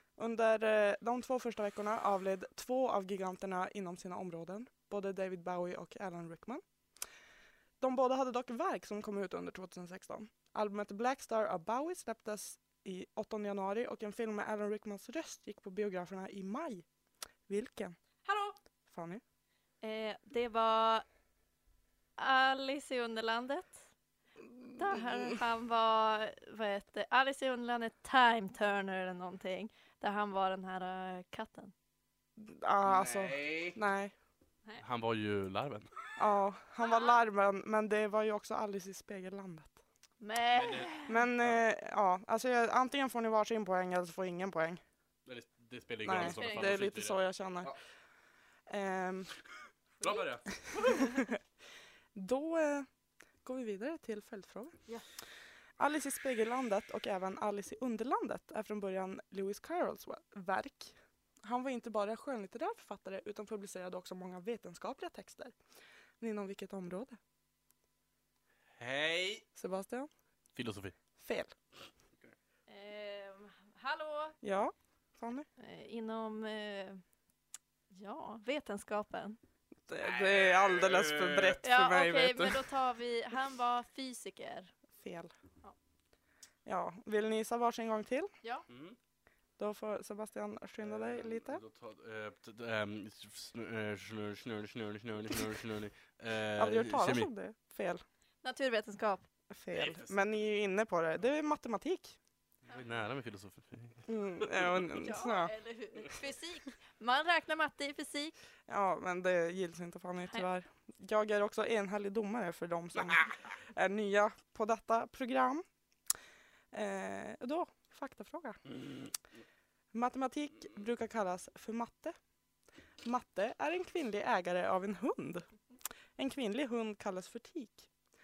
Under eh, de två första veckorna avled två av giganterna inom sina områden, både David Bowie och Alan Rickman. De båda hade dock verk som kom ut under 2016. Albumet Black Star av Bowie släpptes i 8 januari och en film med Alan Rickmans röst gick på biograferna i maj. Vilken? Hallå! Fanny? Eh, det var Alice i Underlandet. Där Mm. han var, vad heter Alice i Underlandet Time Turner eller någonting. Där han var den här eh, katten. Ah, alltså, Nej. nej. Han var ju larven. Ja, han var larmen, men det var ju också Alice i Spegellandet. Men... Men eh, ja, alltså jag, antingen får ni varsin poäng eller så får ingen poäng. Det, det spelar ingen roll Nej, i sådana fall. det är då lite skiter så vi i jag känner. Ja. Ehm, det. Bra börjat. då eh, går vi vidare till följdfrågan. Ja. Alice i Spegellandet och även Alice i Underlandet är från början Lewis Carrolls wa- verk. Han var inte bara skönlitterär författare utan publicerade också många vetenskapliga texter. Men Inom vilket område? Hej! Sebastian? Filosofi. Fel. Eh, hallå! Ja, Fanny? Eh, inom eh, Ja, vetenskapen. Det, det är alldeles för brett för Ja, mig okej, vet du. men då tar vi, han var fysiker. Fel. Ja. Ja, vill ni gissa varsin gång till? Mm. Då får Sebastian skynda dig Ehm, lite. då tar- eh, t- t- ehm, snur- eh, snur- snur- snur- snur- snur- snur- eh, Har du hört talas kemi. om det? Fel. Naturvetenskap. Nej, Fel. för- Men ni är ju inne på det. Det är matematik. Det var ju nära med filosofi. Mm, ja, men- Ja, så. eller hur? Fysik. Man räknar matte i fysik. ja, men det gills inte Fanny tyvärr. Jag är också enhällig domare för de som är nya på detta program. Eh, då, faktafråga. Mm. Matematik brukar kallas för matte. Matte är en kvinnlig ägare av en hund. En kvinnlig hund kallas för tik.